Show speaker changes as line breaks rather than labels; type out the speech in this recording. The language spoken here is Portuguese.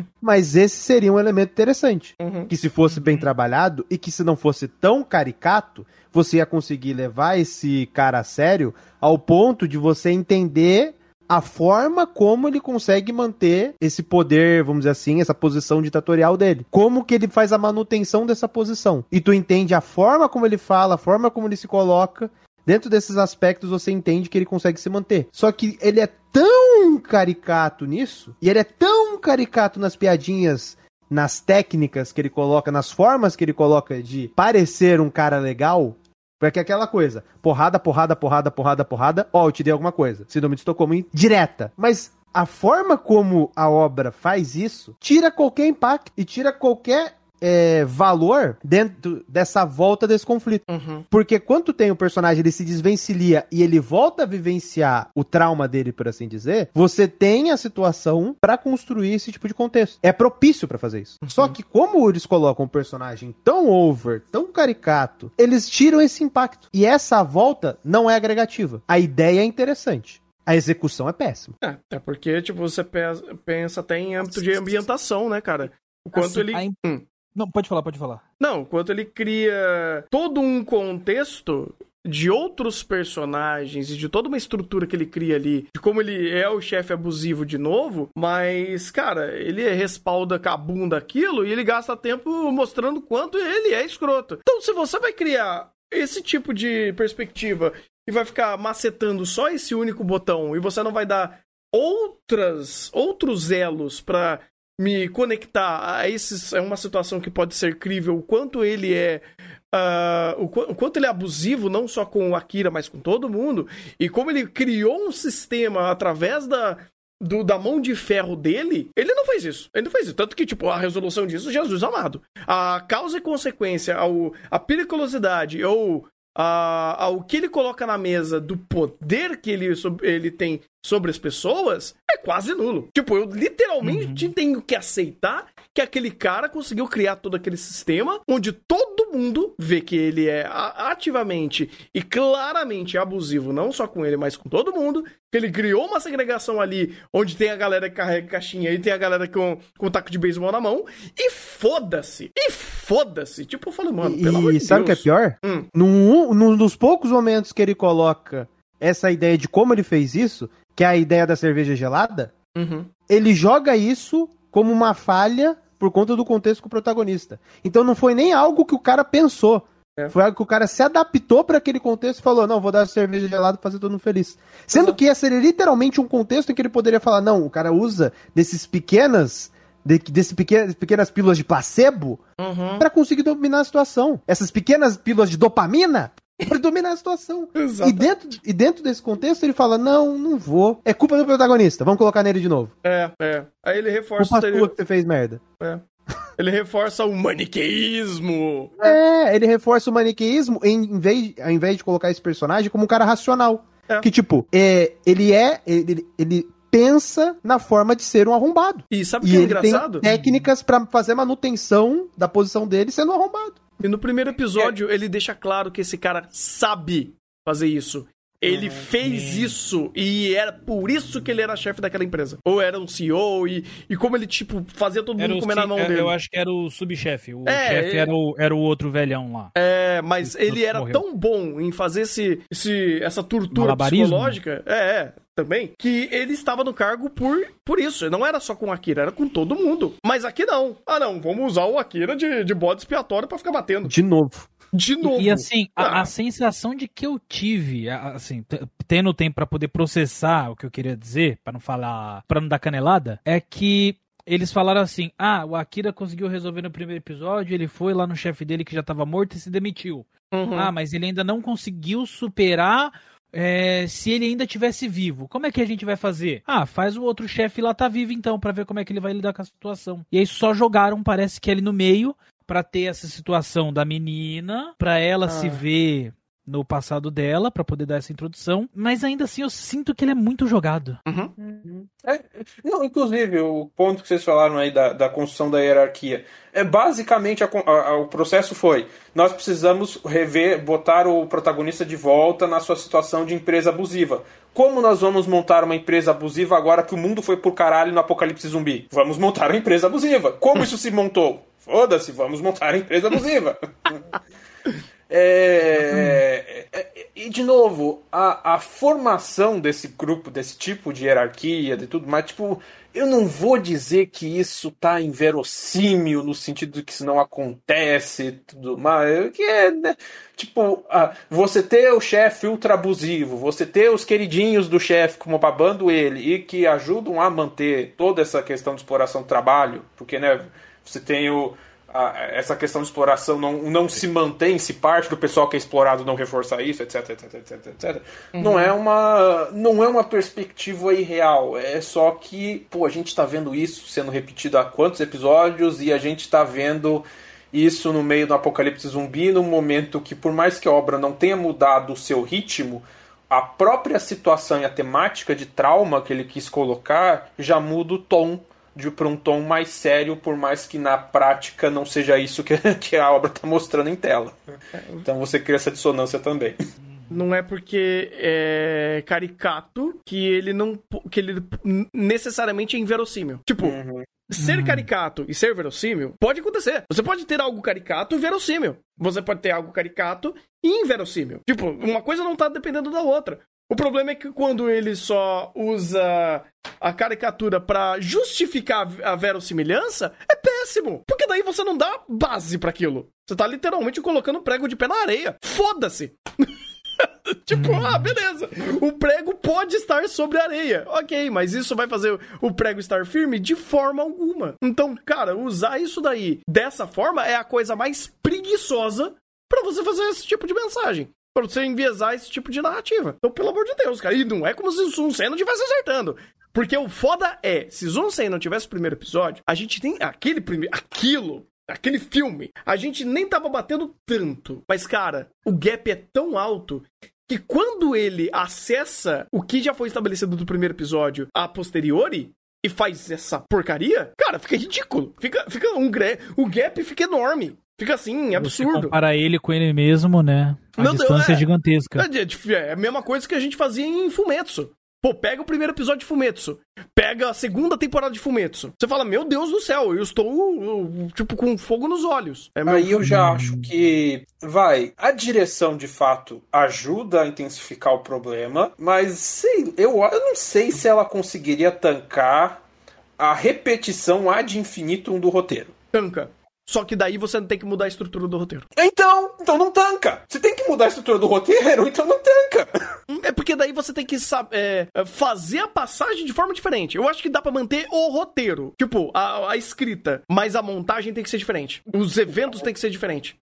Mas esse seria um elemento interessante, uhum. que se fosse bem trabalhado e que se não fosse tão caricato, você ia conseguir levar esse cara a sério ao ponto de você entender a forma como ele consegue manter esse poder, vamos dizer assim, essa posição ditatorial dele. Como que ele faz a manutenção dessa posição. E tu entende a forma como ele fala, a forma como ele se coloca. Dentro desses aspectos você entende que ele consegue se manter. Só que ele é tão caricato nisso, e ele é tão caricato nas piadinhas nas técnicas que ele coloca, nas formas que ele coloca de parecer um cara legal, porque é aquela coisa, porrada, porrada, porrada, porrada, porrada, ó, eu te dei alguma coisa. Síndrome de Estocolmo direta. Mas a forma como a obra faz isso tira qualquer impacto e tira qualquer é, valor dentro dessa volta desse conflito. Uhum. Porque quando tem o personagem, ele se desvencilia e ele volta a vivenciar o trauma dele, por assim dizer, você tem a situação para construir esse tipo de contexto. É propício para fazer isso. Uhum. Só que como eles colocam um personagem tão over, tão caricato, eles tiram esse impacto. E essa volta não é agregativa. A ideia é interessante. A execução é péssima.
É, é porque, tipo, você pensa até em âmbito de ambientação, né, cara? O quanto assim, ele. A, hum.
Não, pode falar, pode falar.
Não, quanto ele cria todo um contexto de outros personagens e de toda uma estrutura que ele cria ali, de como ele é o chefe abusivo de novo, mas, cara, ele respalda com a bunda aquilo e ele gasta tempo mostrando quanto ele é escroto. Então, se você vai criar esse tipo de perspectiva e vai ficar macetando só esse único botão e você não vai dar outras outros elos para me conectar a esses é uma situação que pode ser crível, o quanto ele é uh, o, o, quanto ele é abusivo não só com o Akira, mas com todo mundo, e como ele criou um sistema através da do, da mão de ferro dele, ele não fez isso. Ele não fez isso. Tanto que, tipo, a resolução disso, Jesus amado. A causa e consequência, ao, a periculosidade ou a, ao que ele coloca na mesa do poder que ele, ele tem sobre as pessoas é quase nulo. Tipo, eu literalmente uhum. tenho que aceitar que aquele cara conseguiu criar todo aquele sistema onde todo mundo vê que ele é ativamente e claramente abusivo, não só com ele, mas com todo mundo. Que ele criou uma segregação ali onde tem a galera que carrega caixinha e tem a galera com, com taco de beisebol na mão. E foda-se! E foda-se! Tipo, eu falei, mano, pelo e, amor de
sabe o que é pior? Hum. Num, num dos poucos momentos que ele coloca essa ideia de como ele fez isso, que é a ideia da cerveja gelada, uhum. ele joga isso como uma falha por conta do contexto com o protagonista. Então não foi nem algo que o cara pensou. É. Foi algo que o cara se adaptou para aquele contexto e falou: não, vou dar cerveja gelada pra fazer todo mundo feliz. Sendo Exato. que esse seria literalmente um contexto em que ele poderia falar: não, o cara usa desses pequenas. De, desse pequenas, pequenas pílulas de placebo uhum. para conseguir dominar a situação. Essas pequenas pílulas de dopamina para dominar a situação. E dentro, e dentro desse contexto ele fala: Não, não vou. É culpa do protagonista. Vamos colocar nele de novo.
É, é. Aí ele reforça.
Culpa ele... que você fez merda.
É. Ele reforça o maniqueísmo.
É, ele reforça o maniqueísmo em, vez, ao invés de colocar esse personagem como um cara racional. É. Que, tipo, é, ele é. Ele, ele pensa na forma de ser um arrombado.
E sabe o que é engraçado?
Tem técnicas para fazer manutenção da posição dele sendo um arrombado.
E no primeiro episódio, é. ele deixa claro que esse cara sabe fazer isso. Ele fez isso e era por isso que ele era chefe daquela empresa. Ou era um CEO e, e como ele, tipo, fazia todo mundo comer na mão
é,
dele.
Eu acho que era o subchefe. O é, chefe ele... era, o, era o outro velhão lá.
É, mas ele, ele era morreu. tão bom em fazer esse, esse, essa tortura psicológica. É, é também, que ele estava no cargo por, por isso. Não era só com o Akira, era com todo mundo. Mas aqui não. Ah, não, vamos usar o Akira de, de bode expiatório para ficar batendo.
De novo.
De novo.
E, e assim, ah. a, a, sensação de que eu tive, assim, tendo tempo para poder processar o que eu queria dizer, para não falar, para não dar canelada, é que eles falaram assim: ah, o Akira conseguiu resolver no primeiro episódio, ele foi lá no chefe dele que já tava morto e se demitiu. Uhum. Ah, mas ele ainda não conseguiu superar é, se ele ainda tivesse vivo. Como é que a gente vai fazer? Ah, faz o outro chefe lá tá vivo então, para ver como é que ele vai lidar com a situação. E aí só jogaram, parece que ali no meio, para ter essa situação da menina, para ela ah. se ver no passado dela para poder dar essa introdução, mas ainda assim eu sinto que ele é muito jogado.
Uhum. Uhum. É, não, inclusive, o ponto que vocês falaram aí da, da construção da hierarquia. É basicamente a, a, o processo foi: nós precisamos rever, botar o protagonista de volta na sua situação de empresa abusiva. Como nós vamos montar uma empresa abusiva agora que o mundo foi por caralho no apocalipse zumbi? Vamos montar uma empresa abusiva. Como isso se montou? Foda-se, vamos montar a empresa abusiva. É, é, é, e de novo, a, a formação desse grupo, desse tipo de hierarquia, de tudo mais, tipo, eu não vou dizer que isso tá inverossímil no sentido de que isso não acontece tudo mais. Que é, né? Tipo, você ter o chefe ultra abusivo, você ter os queridinhos do chefe como babando ele e que ajudam a manter toda essa questão de exploração do trabalho, porque né, você tem o, a, essa questão de exploração não, não se mantém, se parte do pessoal que é explorado não reforçar isso, etc, etc, etc, etc. Uhum. Não é uma não é uma perspectiva irreal, é só que, pô, a gente está vendo isso sendo repetido há quantos episódios e a gente está vendo isso no meio do apocalipse zumbi, num momento que por mais que a obra não tenha mudado o seu ritmo, a própria situação e a temática de trauma que ele quis colocar já muda o tom de para um tom mais sério, por mais que na prática não seja isso que, que a obra está mostrando em tela. Então você cria essa dissonância também.
Não é porque é caricato que ele não. que ele necessariamente é inverossímil. Tipo, uhum. ser uhum. caricato e ser verossímil pode acontecer. Você pode ter algo caricato e verossímil. Você pode ter algo caricato e inverossímil. Tipo, uma coisa não tá dependendo da outra. O problema é que quando ele só usa a caricatura para justificar a verossimilhança, é péssimo. Porque daí você não dá base para aquilo. Você tá literalmente colocando prego de pé na areia. Foda-se! tipo, ah, beleza. O prego pode estar sobre a areia. Ok, mas isso vai fazer o prego estar firme de forma alguma. Então, cara, usar isso daí dessa forma é a coisa mais preguiçosa para você fazer esse tipo de mensagem pra você enviesar esse tipo de narrativa. Então, pelo amor de Deus, cara. E não é como se o Sun Sen não estivesse acertando. Porque o foda é, se Sun Sen não tivesse o primeiro episódio, a gente tem aquele primeiro. aquilo. Aquele filme, a gente nem tava batendo tanto. Mas, cara, o gap é tão alto que quando ele acessa o que já foi estabelecido do primeiro episódio a posteriori, e faz essa porcaria, cara, fica ridículo. Fica, fica um o gap fica enorme. Fica assim, absurdo.
Para ele com ele mesmo, né? A Meu distância Deus, é, é gigantesca.
É, é, a mesma coisa que a gente fazia em Fumetsu. Pô, pega o primeiro episódio de Fumetsu. Pega a segunda temporada de Fumetsu. Você fala, meu Deus do céu, eu estou, tipo, com fogo nos olhos.
É Aí eu já acho que, vai, a direção de fato ajuda a intensificar o problema, mas sei, eu, eu não sei se ela conseguiria tancar a repetição ad infinitum do roteiro.
Tanca. Só que daí você tem que mudar a estrutura do roteiro.
Então, então não tanca. Você tem que mudar a estrutura do roteiro, então não tanca.
É porque daí você tem que é, fazer a passagem de forma diferente. Eu acho que dá para manter o roteiro. Tipo, a, a, escrita. Mas a montagem tem que ser diferente. Os eventos tem que ser diferente.